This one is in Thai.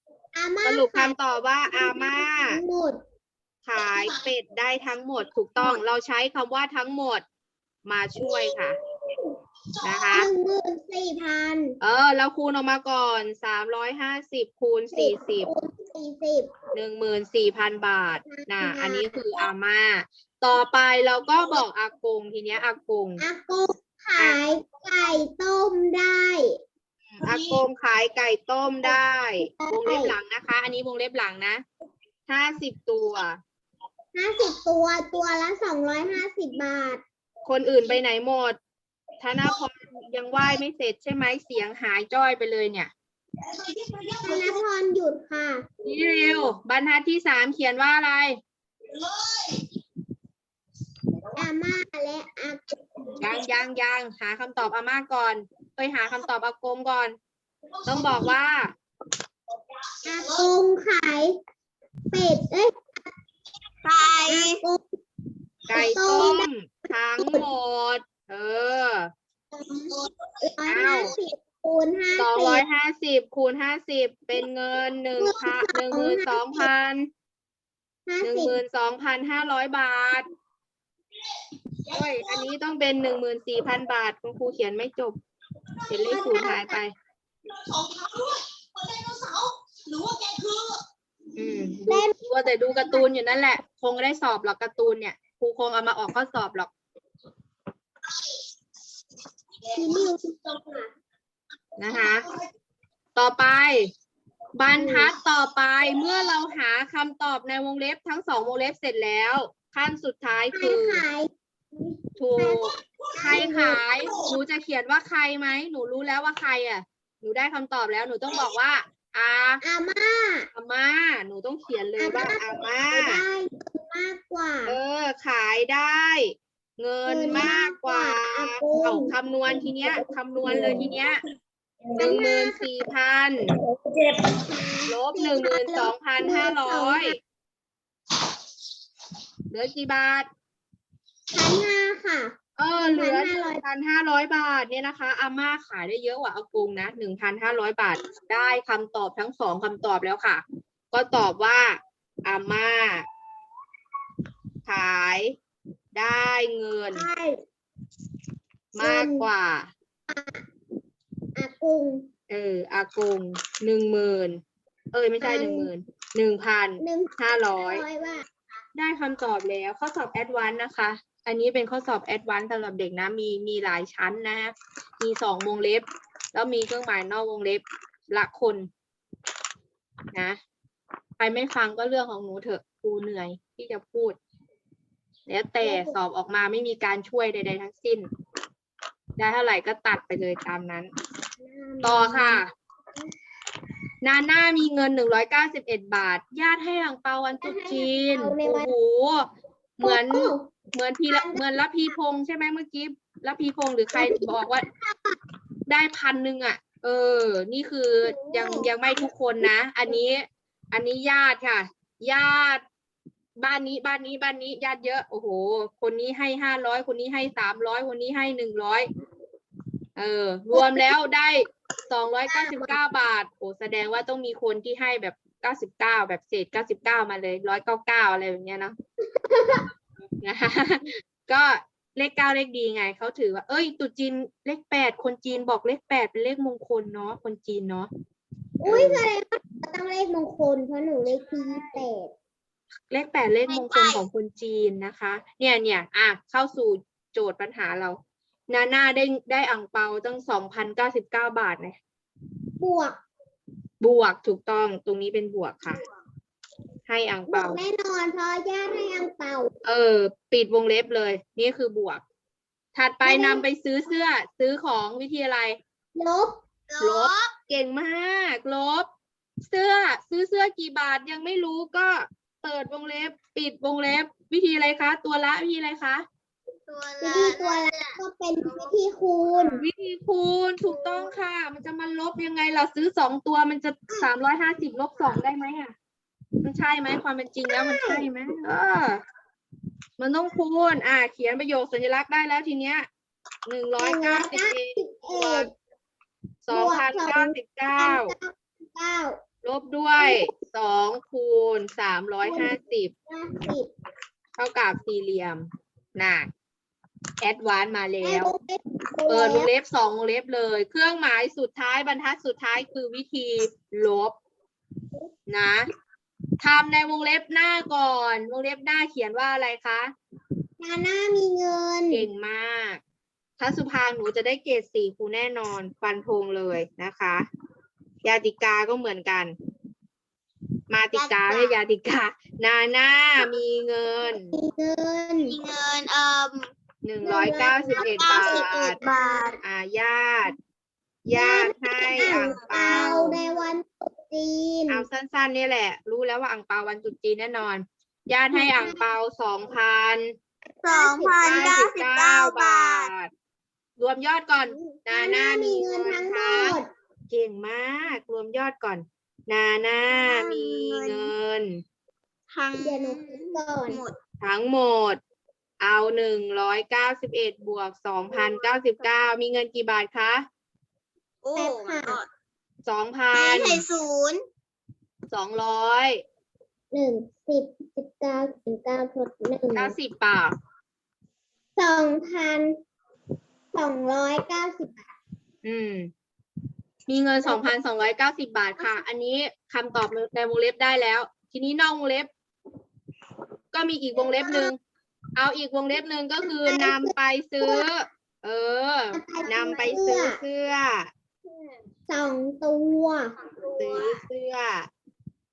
อาม่าสรุปคำตอบว่าอาม่าทั้งหมด ขายเป็ดได้ทั้งหมดถูกต้อง เราใช้คำว่าทั้งหมดมาช่วยค่ะ นะคะหนึ่งหมื่นสี่พันเออ เราคูณออกมาก่อนสามร้อยห้าสิบคูณสี่สิบคูณสี่สิบหนึ่งหมื่นสี่พันบาทนะอันนี้คืออาม่า ต่อไปเราก็บอกอากงทีเนี้ยอากงอากงขายไก่ต้มได้อากงขายไก่ต้มได้ วงเล็บหลังนะคะ อันนี้วงเล็บหลังนะห้าสิบตัว ห้าสิบตัวตัวละสองร้อยห้าสิบบาท คนอื่นไปไหนหมดธนพรยังไหว้ไม่เสร็จใช่ไหมเสียงหายจ้อยไปเลยเนี่ยธนพรหยุดค่ะ นี่เร็ว บรรทัดที่สามเขียนว่าอะไร อาม่าและอากงยังยังยังหาคำตอบอาม่าก่อนไปหาคำตอบอากงก่อน ต้องบอกว่า อากงขายเป็ด เอ้ย ไก่อากงไก่ต้มทั้งหมด เออร้อยห้าสิบคูณห้าสองสิร้อยบห้าสิบคูณห้าสิบเป็นเงินหนึ่งพันหนึ่งหมื่นสองพันห้าหนึ่งสิหบมื่นสองพันห้าร้อยบาทโอ้ยอันนี้ต้องเป็นหนึ่งหมื่นสี่พันบาทคุณครูเขียนไม่จบเขียนเลขศูนย์หายไปอืมดูว่าแต่ดูการ์ตูนอยู่นั่นแหละ คงได้สอบหรอกการ์ตูนเนี่ยครูคงเอามาออกข้อสอบหรอกที่นิ้วตรงอะนะคะ ต่อไป บรรทัดต่อไปเมื่อเราหาคำตอบในวงเล็บทั้งสองวงเล็บเสร็จแล้ว ขั้นสุดท้ายคือถูกใครขายหนูจะเขียนว่าใครไหมหนูรู้แล้วว่าใครอะ หนูได้คำตอบแล้วหนูต้องบอกว่า อาอาม่าอาม่า หนูต้องเขียนเลยว่าอาม่า ได้มากกว่า เออ ขายได้ เงินมากกว่าเงินมากกว่าเอาคำนวณทีเนี้ยคำนวณเลยทีเนี้ยหนึ่งหมื่นสี่พันเจ็บลบหนึ่งหมื่นสองพันห้าร้อยเหลือกี่บาทพันห้าค่ะ เออเหลือห1,500นึ่งพันห้าร้อยบาทเนี่ยนะคะ อาม่าขายได้เยอะกว่าอากงนะหนึ่งพันห้าร้อยบาท ได้คำตอบทั้งสองคำตอบแล้วค่ะ ก็ตอบว่า อาม่า ขายได้เงินได้มากกว่า อากงเอออากงหนึ่งหมื่นเอ้ยไม่ใช่หนึ่งหมื่นหนึ่งพันหนึ่งห้าร้อยร้อยบาทได้คำตอบแล้วข้อสอบแอดวานซ์นะคะ อันนี้เป็นข้อสอบแอดวานซ์สำหรับเด็กนะ มีมีหลายชั้นนะฮะ มีสองวงเล็บ แล้วมีเครื่องหมายนอกวงเล็บละคนนะใครไม่ฟังก็เรื่องของหนูเถอะครูเหนื่อยที่จะพูด แล้วแต่สอบออกมาไม่มีการช่วยใด ๆ ทั้งสิ้น ได้เท่าไหร่ก็ตัดไปเลยตามนั้น ต่อค่ะ นาน่ามีเงินหนึ่งร้อยเก้าสิบเอ็ดบาท ญาติให้อ่างเปาวันตรุษจีนเอาในโอ้วันโหเหมือนโอ้ เหมือนพีละเหมือนละพีพงษ์ใช่ไหมเมื่อกี้ละพีพงษ์หรือใครบอกว่า ได้พันหนึ่งอะ เออ นี่คือยังยังไม่ทุกคนนะ อันนี้ อันนี้ญาติค่ะ ญาติ บ้านนี้บ้านนี้บ้านนี้ญาติเยอะ โอ้โห คนนี้ให้ห้าร้อยคนนี้ให้สามร้อยคนนี้ให้หนึ่งร้อยเออ รวมแล้วได้สองร้อยเก้าสิบเก้าบาท โอ้แสดงว่าต้องมีคนที่ให้แบบเก้าสิบเก้าแบบเศษเก้าสิบเก้ามาเลยร้อยเก้าเก้าอะไรแบบเนี้ยเนาะ นะคะก็เลขเก้าเลขดีไงเขาถือว่า เอ้ยตรุษจีนเลขแปดคนจีนบอกเลขแปดเป็นเลขมงคลเนาะคนจีนเนาะอุ้ยแสดงว่าต้องเลขมงคลเพราะหนูเลขที่ยี่สิบแปดเลขแปดเลขมงคลของคนจีนนะคะ เนี่ยเนี่ยอะเข้าสู่โจทย์ปัญหาเรา นาน่าได้ได้อ่างเปาตั้งสองพันเก้าสิบเก้าบาทเนี่ยบวก บวกถูกต้องตรงนี้เป็นบวกค่ะ ให้อ่างบวเปากแน่นอนเพราะญาติให้อังเปาเออ ปิดวงเล็บเลย นี่คือบวก ถัดไปนำไปซื้อเสื้อ ซื้อของวิทยาลัย ลบลบ เก่งมาก ลบ เสื้อซื้อเสื้อกี่บาทยังไม่รู้ก็เปิดวงเล็บ ปิดวงเล็บ วิธีอะไรคะ ตัวละวิธีอะไรคะ ตัววิละธีตัวละก็เป็นวิธีคูณวิธีคูณถูกต้องค่ะ มันจะมาลบยังไงเราซื้อสองตัวมันจะสามร้อยห้าสิบลบสองได้ไหมอะ มันใช่ไหมความเป็นจริงแล้วมันใช่ไหมเออ มันต้องคูณอ่า เขียนประโยคสัญลักษณ์ได้แล้วทีเนี้ยหนึ่งร้อยเก้าสิบเอ็ดสองพันเก้าสิบเก้าลบด้วยสองคูณสามร้อยห้าสิบเท่ากับสี่เหลี่ยมน่ะแอดวานมาแล้ว เปิดวงเล็บเล็บสองวงเล็บเลย เครื่องหมายสุดท้ายบรรทัดสุดท้ายคือวิธีลบ นะ ทำในวงเล็บหน้าก่อน วงเล็บหน้าเขียนว่าอะไรคะนาน่ามีเงิน เก่งมากถ้าสุภางหนูจะได้เกรดสี่ครูแน่นอนฟันธงเลยนะคะ ยาติกาก็เหมือนกัน มาติกาไม่ยาติกา นาน่ามีเงิน มีเงินมีเงินเอ่อหนึ่งร้อยเก้าสิบเอ็ดบา91ทบาทอาญาติญาติให้อ่างเปาในวันตรุษ จีนเอาสั้นๆ นี่แหละ รู้แล้วว่าอ่างเปาวันตรุษจีนแน่นอน ญาติให้อ่างเปาสองพันสองพันเก้าสิบเก้าบาททรวมยอดก่อนนาน่ามีเงิเงินนทั้งหมทั้งดเก่งมาก รวมยอดก่อน นาน่ามีเงิน ทั้งเดี๋ยวหนูคิดก่อนหมดทั้งหมด เอาหนึ่งร้อยเก้าสิบเอ็ดบวกสองพันเก้าสิบเก้ามีเงินกี่บาทคะโอ้แปดค่ะ สองพัไม่นใช่ศูนย์สองร้อยหนึ่งสิบสิบเก้าสิบเก้าทดหนึ่งเก้าสิบบาทสองพันสองร้อยเก้าสิบบาทอืม มีเงินสองพันสองร้อยเก้าสิบาทค่ะ อันนี้คำตอบในวงเล็บได้แล้ว ทีนี้นอกวงเล็บ ก็มีอีกวงเล็บหนึ่งเอาอีกวงเล็บหนึ่งก็คือนำไปซื้อ เออนำไปซื้อเสื้อ สองตัวซื้อเสื้อ